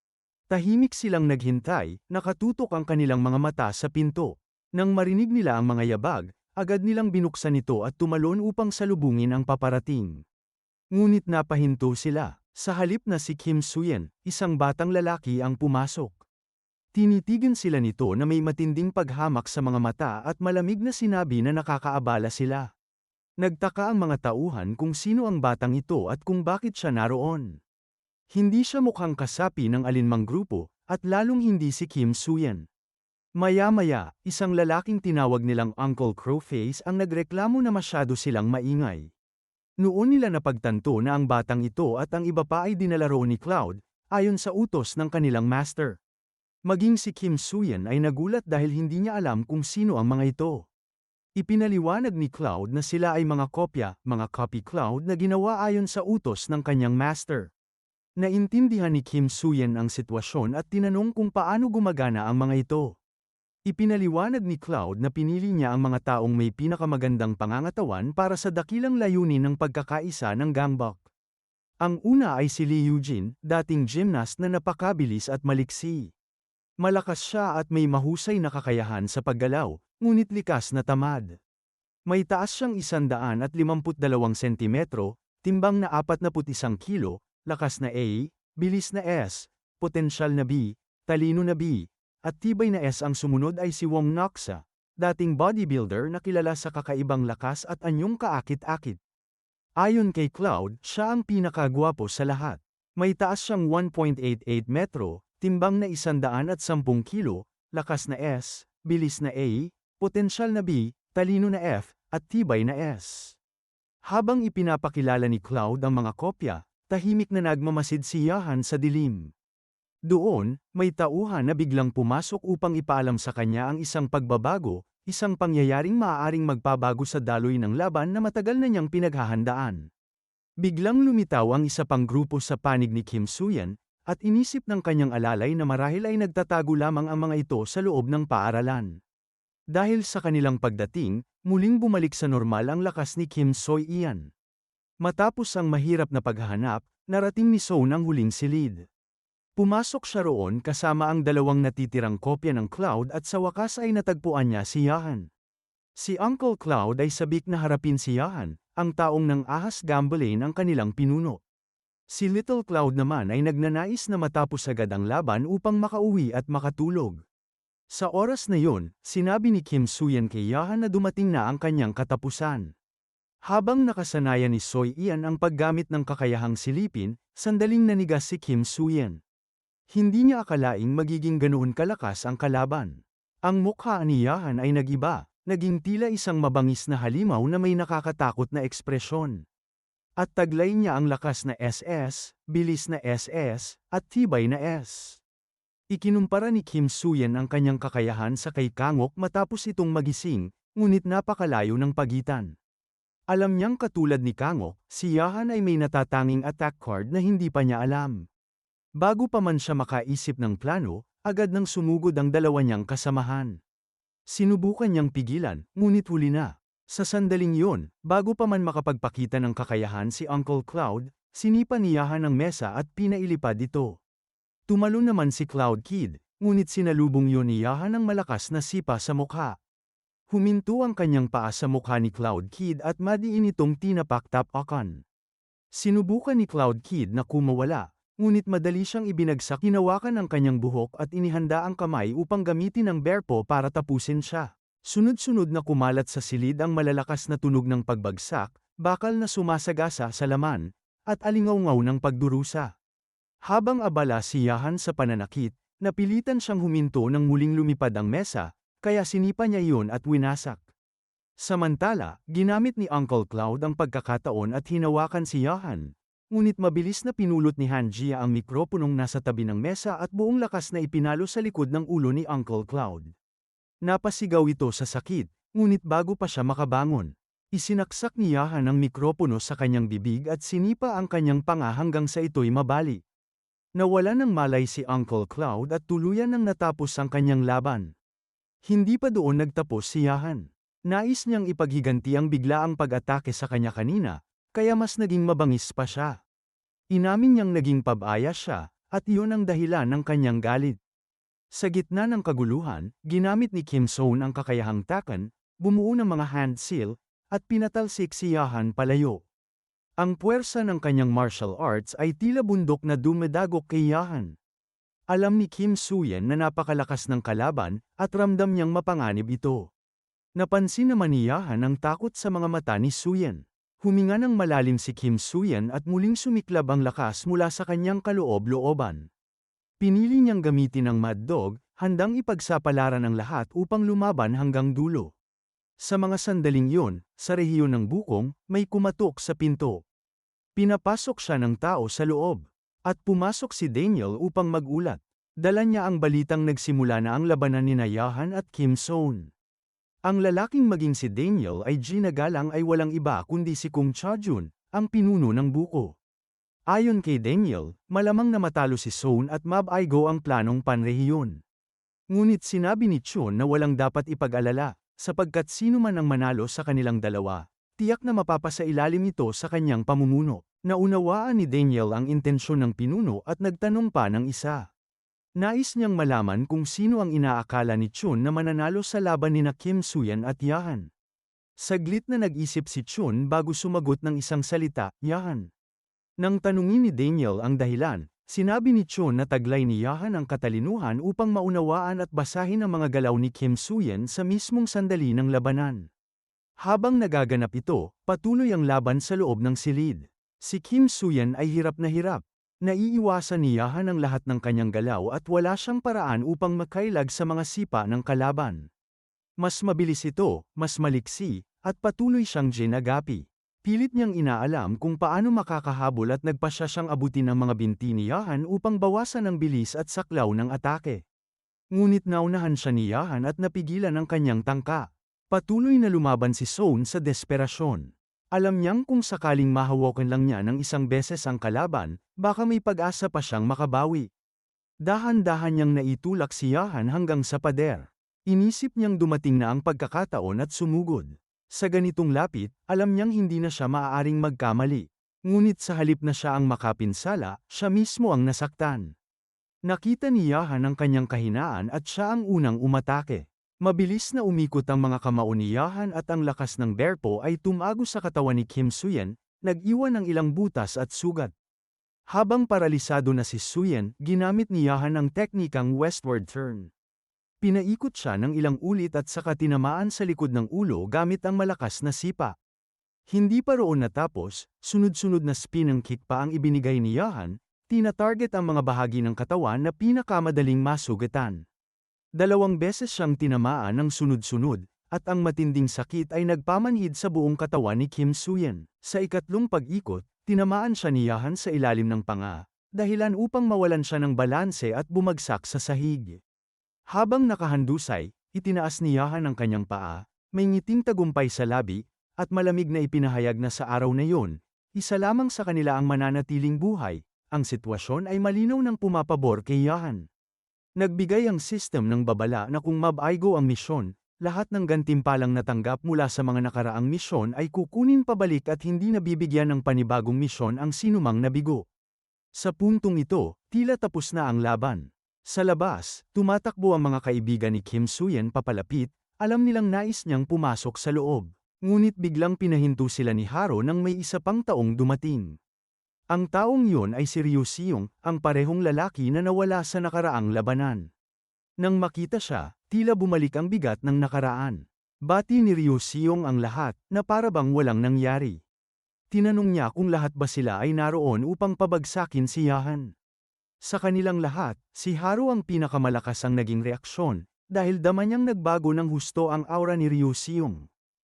Tahimik silang naghintay, nakatutok ang kanilang mga mata sa pinto. Nang marinig nila ang mga yabag, agad nilang binuksan ito at tumalon upang salubungin ang paparating. Ngunit napahinto sila. Sa halip na si Kim Suyen, isang batang lalaki ang pumasok. Tinitigan sila nito na may matinding paghamak sa mga mata at malamig na sinabi na nakakaabala sila. Nagtaka ang mga tauhan kung sino ang batang ito at kung bakit siya naroon. Hindi siya mukhang kasapi ng alinmang grupo, at lalong hindi si Kim Suyen. Maya-maya, isang lalaking tinawag nilang Uncle Crowface ang nagreklamo na masyado silang maingay. Noon nila napagtanto na ang batang ito at ang iba pa ay dinalaro ni Cloud, ayon sa utos ng kanilang master. Maging si Kim Suyen ay nagulat dahil hindi niya alam kung sino ang mga ito. Ipinaliwanag ni Cloud na sila ay mga kopya, mga copy Cloud na ginawa ayon sa utos ng kanyang master. Naintindihan ni Kim Suyen ang sitwasyon at tinanong kung paano gumagana ang mga ito. Ipinaliwanag ni Cloud na pinili niya ang mga taong may pinakamagandang pangangatawan para sa dakilang layunin ng pagkakaisa ng gangbok. Ang una ay si Lee Eugene, dating gymnast na napakabilis at maliksi. Malakas siya at may mahusay na kakayahan sa paggalaw, ngunit likas na tamad. May taas siyang 152 sentimetro, timbang na 41 kilo, lakas na A, bilis na S, potensyal na B, talino na B, at tibay na S ang sumunod ay si Wong Noxa, dating bodybuilder na kilala sa kakaibang lakas at anyong kaakit-akit. Ayon kay Cloud, siya ang pinakagwapo sa lahat. May taas siyang 1.88 metro, timbang na 110 kilo, lakas na S, bilis na A, potensyal na B, talino na F, at tibay na S. Habang ipinapakilala ni Cloud ang mga kopya, tahimik na nagmamasid si Yahan sa dilim. Doon, may tauhan na biglang pumasok upang ipaalam sa kanya ang isang pagbabago, isang pangyayaring maaaring magpabago sa daloy ng laban na matagal na niyang pinaghahandaan. Biglang lumitaw ang isa pang grupo sa panig ni Kim Suyan, at inisip ng kanyang alalay na marahil ay nagtatago lamang ang mga ito sa loob ng paaralan. Dahil sa kanilang pagdating, muling bumalik sa normal ang lakas ni Kim Soy Ian. Matapos ang mahirap na paghahanap, narating ni So ang huling silid. Pumasok siya roon kasama ang dalawang natitirang kopya ng Cloud at sa wakas ay natagpuan niya si Yahan. Si Uncle Cloud ay sabik na harapin si Yahan, ang taong ng ahas Gambolain ang kanilang pinuno. Si Little Cloud naman ay nagnanais na matapos agad ang laban upang makauwi at makatulog. Sa oras na yon, sinabi ni Kim Suyan kay Yahan na dumating na ang kanyang katapusan. Habang nakasanayan ni Soy Ian ang paggamit ng kakayahang silipin, sandaling nanigas si Kim Suyan. Hindi niya akalaing magiging ganoon kalakas ang kalaban. Ang mukha ni Yahan ay nagiba, naging tila isang mabangis na halimaw na may nakakatakot na ekspresyon. At taglay niya ang lakas na SS, bilis na SS, at tibay na S. Ikinumpara ni Kim Suyen ang kanyang kakayahan sa kay Kangok matapos itong magising, ngunit napakalayo ng pagitan. Alam niyang katulad ni Kangok, si Yahan ay may natatanging attack card na hindi pa niya alam. Bago pa man siya makaisip ng plano, agad nang sumugod ang dalawa niyang kasamahan. Sinubukan niyang pigilan, ngunit huli na. Sa sandaling yon, bago pa man makapagpakita ng kakayahan si Uncle Cloud, sinipa niyahan ang mesa at pinailipad ito. Tumalon naman si Cloud Kid, ngunit sinalubong yon niyahan ng malakas na sipa sa mukha. Huminto ang kanyang paa sa mukha ni Cloud Kid at madiin itong tinapak-tapakan. Sinubukan ni Cloud Kid na kumawala, Ngunit madali siyang ibinagsak hinawakan ang kanyang buhok at inihanda ang kamay upang gamitin ang bear paw para tapusin siya. Sunod-sunod na kumalat sa silid ang malalakas na tunog ng pagbagsak, bakal na sumasagasa sa laman, at alingaw-ngaw ng pagdurusa. Habang abala si Yahan sa pananakit, napilitan siyang huminto nang muling lumipad ang mesa, kaya sinipa niya iyon at winasak. Samantala, ginamit ni Uncle Cloud ang pagkakataon at hinawakan si Yahan, Ngunit mabilis na pinulot ni Hanjia ang mikroponong nasa tabi ng mesa at buong lakas na ipinalo sa likod ng ulo ni Uncle Cloud. Napasigaw ito sa sakit, ngunit bago pa siya makabangon, isinaksak ni Yahan ang mikropono sa kanyang bibig at sinipa ang kanyang panga hanggang sa ito'y mabali. Nawala ng malay si Uncle Cloud at tuluyan nang natapos ang kanyang laban. Hindi pa doon nagtapos si Yahan. Nais niyang ipaghiganti ang biglaang pag-atake sa kanya kanina, kaya mas naging mabangis pa siya. Inamin niyang naging pabaya siya, at iyon ang dahilan ng kanyang galit. Sa gitna ng kaguluhan, ginamit ni Kim Soon ang kakayahang takan, bumuo ng mga hand seal, at pinatalsik si Yahan palayo. Ang puwersa ng kanyang martial arts ay tila bundok na dumedagok kay Yahan. Alam ni Kim Suyen na napakalakas ng kalaban, at ramdam niyang mapanganib ito. Napansin naman ni Yahan ang takot sa mga mata ni Suyen. Huminga ng malalim si Kim Suyen at muling sumiklab ang lakas mula sa kanyang kaloob-looban. Pinili niyang gamitin ang Mad Dog, handang ipagsapalaran ang lahat upang lumaban hanggang dulo. Sa mga sandaling yun, sa rehiyon ng bukong, may kumatok sa pinto. Pinapasok siya ng tao sa loob. At pumasok si Daniel upang magulat. Dala niya ang balitang nagsimula na ang labanan ni Nayahan at Kim Soon. Ang lalaking maging si Daniel ay Gina Galang ay walang iba kundi si Kung Cha-jun, ang pinuno ng buko. Ayon kay Daniel, malamang na matalo si Soon at Mab Aigo ang planong panrehiyon. Ngunit sinabi ni Chun na walang dapat ipag-alala, sapagkat sino man ang manalo sa kanilang dalawa, tiyak na mapapasailalim ito sa kanyang pamumuno. Naunawaan ni Daniel ang intensyon ng pinuno at nagtanong pa ng isa. Nais niyang malaman kung sino ang inaakala ni Chun na mananalo sa laban ni na Kim Suyan at Yahan. Saglit na nag-isip si Chun bago sumagot ng isang salita, Yahan. Nang tanungin ni Daniel ang dahilan, sinabi ni Chun na taglay ni Yahan ang katalinuhan upang maunawaan at basahin ang mga galaw ni Kim Suyen sa mismong sandali ng labanan. Habang nagaganap ito, patuloy ang laban sa loob ng silid. Si Kim Suyen ay hirap na hirap. Naiiwasan ni Yahan ang lahat ng kanyang galaw at wala siyang paraan upang makailag sa mga sipa ng kalaban. Mas mabilis ito, mas maliksi, at patuloy siyang ginagapi. Pilit niyang inaalam kung paano makakahabol at nagpasya siyang abutin ang mga binti ni Yahan upang bawasan ang bilis at saklaw ng atake. Ngunit naunahan siya ni Yahan at napigilan ang kanyang tangka. Patuloy na lumaban si Soon sa desperasyon. Alam niyang kung sakaling mahawakan lang niya ng isang beses ang kalaban, baka may pag-asa pa siyang makabawi. Dahan-dahan niyang naitulak si Yahan hanggang sa pader. Inisip niyang dumating na ang pagkakataon at sumugod. Sa ganitong lapit, alam niyang hindi na siya maaaring magkamali. Ngunit sa halip na siya ang makapinsala, siya mismo ang nasaktan. Nakita ni Yahan ang kanyang kahinaan at siya ang unang umatake. Mabilis na umikot ang mga kamao ni Yahan at ang lakas ng berpo ay tumago sa katawan ni Kim Suyen, nag-iwan ng ilang butas at sugat. Habang paralisado na si Suyen, ginamit ni Yahan ang teknikang westward turn. Pinaikot siya ng ilang ulit at saka tinamaan sa likod ng ulo gamit ang malakas na sipa. Hindi pa roon natapos, sunod-sunod na spinning kick pa ang ibinigay ni Yahan, tina-target ang mga bahagi ng katawan na pinakamadaling masugatan. Dalawang beses siyang tinamaan ng sunod-sunod, at ang matinding sakit ay nagpamanhid sa buong katawan ni Kim Suyen. Sa ikatlong pag-ikot, tinamaan siya ni Yahan sa ilalim ng panga, dahilan upang mawalan siya ng balanse at bumagsak sa sahig. Habang nakahandusay, itinaas ni Yahan ang kanyang paa, may ngiting tagumpay sa labi, at malamig na ipinahayag na sa araw na yon, isa lamang sa kanila ang mananatiling buhay, ang sitwasyon ay malinaw ng pumapabor kay Yahan. Nagbigay ang system ng babala na kung mabaigo ang misyon, lahat ng gantimpalang natanggap mula sa mga nakaraang misyon ay kukunin pabalik at hindi nabibigyan ng panibagong misyon ang sinumang nabigo. Sa puntong ito, tila tapos na ang laban. Sa labas, tumatakbo ang mga kaibigan ni Kim Suyen papalapit, alam nilang nais niyang pumasok sa loob. Ngunit biglang pinahinto sila ni Haro nang may isa pang taong dumating. Ang taong yun ay si Ryu Seong, ang parehong lalaki na nawala sa nakaraang labanan. Nang makita siya, tila bumalik ang bigat ng nakaraan. Bati ni Ryu Seong ang lahat, na parabang walang nangyari. Tinanong niya kung lahat ba sila ay naroon upang pabagsakin si Yahan. Sa kanilang lahat, si Haru ang pinakamalakas ang naging reaksyon, dahil dama niyang nagbago ng husto ang aura ni Ryu Seong.